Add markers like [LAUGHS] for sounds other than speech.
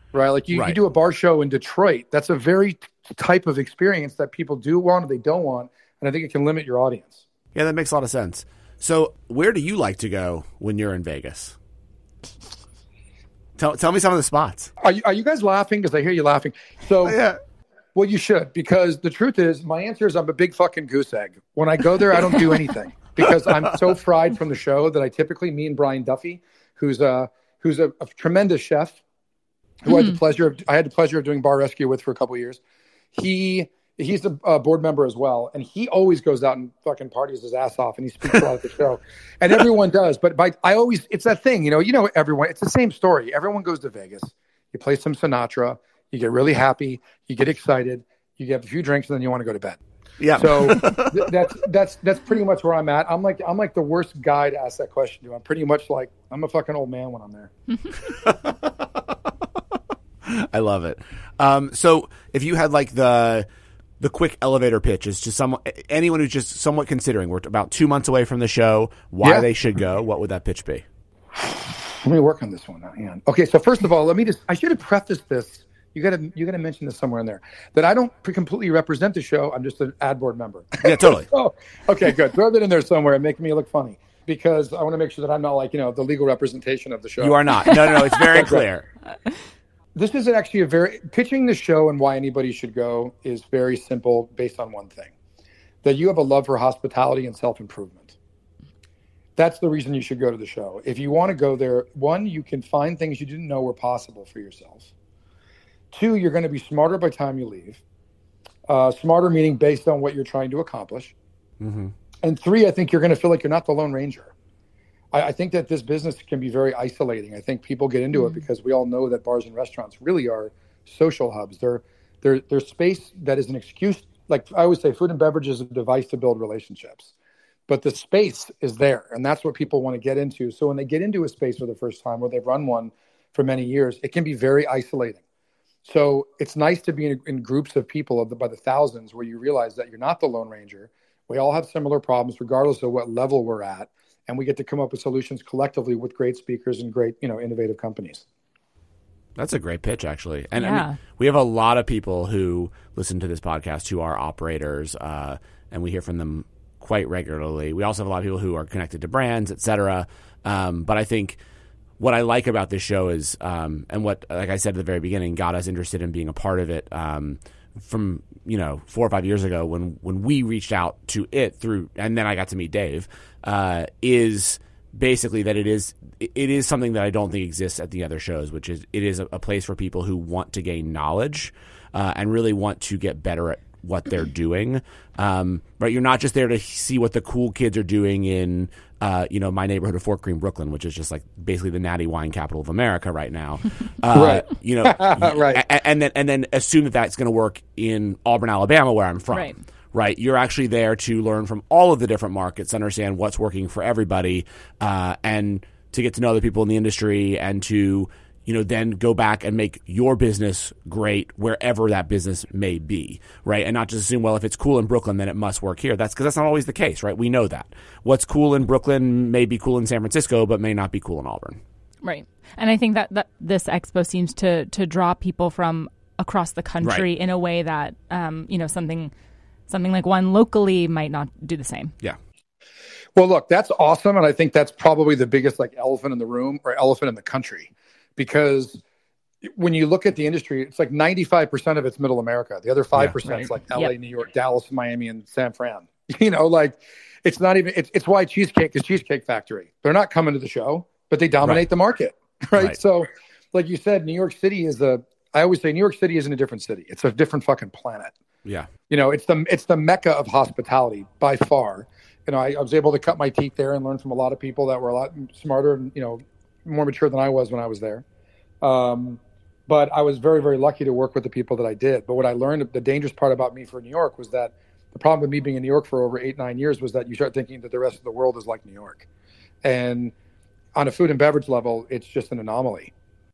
Right. Like you, right. you do a bar show in Detroit. That's a very type of experience that people do want or they don't want and I think it can limit your audience. Yeah, that makes a lot of sense. So, where do you like to go when you're in Vegas? Tell, tell me some of the spots. Are you, are you guys laughing? Because I hear you laughing. So, yeah. Well, you should, because the truth is, my answer is I'm a big fucking goose egg. When I go there, I don't do anything because I'm so fried from the show that I typically, me and Brian Duffy, who's a who's a, a tremendous chef, who mm-hmm. I had the hmm. pleasure of I had the pleasure of doing bar rescue with for a couple years. He he's a uh, board member as well, and he always goes out and fucking parties his ass off, and he speaks a lot at the show, and everyone does. But by I always, it's that thing, you know, you know, everyone. It's the same story. Everyone goes to Vegas. You play some Sinatra. You get really happy. You get excited. You get a few drinks, and then you want to go to bed. Yeah. So [LAUGHS] th- that's that's that's pretty much where I'm at. I'm like I'm like the worst guy to ask that question to. I'm pretty much like I'm a fucking old man when I'm there. [LAUGHS] I love it. Um, so if you had like the the quick elevator pitch is to someone, anyone who's just somewhat considering. We're about two months away from the show. Why yeah. they should go? What would that pitch be? Let me work on this one. Ian. Okay, so first of all, let me just. I should have prefaced this. You got to you got to mention this somewhere in there that I don't completely represent the show. I'm just an ad board member. Yeah, totally. [LAUGHS] oh, okay, good. Throw that in there somewhere and make me look funny because I want to make sure that I'm not like you know the legal representation of the show. You are not. No, no, no. It's very [LAUGHS] clear this is actually a very pitching the show and why anybody should go is very simple based on one thing that you have a love for hospitality and self-improvement that's the reason you should go to the show if you want to go there one you can find things you didn't know were possible for yourself two you're going to be smarter by time you leave uh, smarter meaning based on what you're trying to accomplish mm-hmm. and three i think you're going to feel like you're not the lone ranger I, I, think that this business can be very isolating. I think people get into mm. it because we all know that bars and restaurants really are social hubs. They're they're they're space that is an excuse. Like I always say, food and beverage is a device to build relationships, but the space is there, and that's what people want to get into. So when they get into a space for the first time, or they've run one for many years, it can be very isolating. So it's nice to be in, in groups of people of the, by the thousands where you realize that you're not the lone ranger. We all have similar problems, regardless of what level we're at and we get to come up with solutions collectively with great speakers and great you know innovative companies that's a great pitch actually and yeah. I mean, we have a lot of people who listen to this podcast who are operators uh, and we hear from them quite regularly we also have a lot of people who are connected to brands etc um, but i think what I like about this show is, um, and what, like I said at the very beginning, got us interested in being a part of it. Um, from you know four or five years ago when when we reached out to it through and then I got to meet Dave uh, is basically that it is it is something that I don't think exists at the other shows, which is it is a, a place for people who want to gain knowledge uh, and really want to get better at what they're doing. Um, right, you're not just there to see what the cool kids are doing in uh, you know, my neighborhood of Fort Greene, Brooklyn, which is just like basically the natty wine capital of America right now. [LAUGHS] Uh, right. You know, [LAUGHS] right. And, and, then and then assume that that's going to work in Auburn, Alabama, where I'm from. Right. Right. You're actually there to learn from all of the different markets, understand what's working for everybody, uh, and to get to know other people in the industry and to you know, then go back and make your business great wherever that business may be, right? And not just assume, well, if it's cool in Brooklyn, then it must work here. That's because that's not always the case, right? We know that. What's cool in Brooklyn may be cool in San Francisco, but may not be cool in Auburn. Right. And I think that, that this expo seems to to draw people from across the country Right. in a way that um, you know, something something like one locally might not do the same. Yeah. Well, look, that's awesome, and I think that's probably the biggest like elephant in the room or elephant in the country, because when you look at the industry, it's like ninety five percent of it's Middle America. The other five percent is like L.A., Yep. New York, Dallas, Miami, and San Fran. [LAUGHS] You know, like it's not even. It's it's why Cheesecake is Cheesecake Factory. They're not coming to the show, but they dominate Right. the market, [LAUGHS] right? Right. So, like you said, New York City is a. I always say New York City isn't a different city. It's a different fucking planet Yeah. you know it's the it's the mecca of hospitality by far you know I, I was able to cut my teeth there and learn from a lot of people that were a lot smarter and you know more mature than i was when i was there. Um, but i was very very lucky to work with the people that i did. But what i learned the dangerous part about me for new york was that the problem with me being in new york for over eight nine years was that you start thinking that the rest of the world is like new york. And on a food and beverage level it's just an anomaly.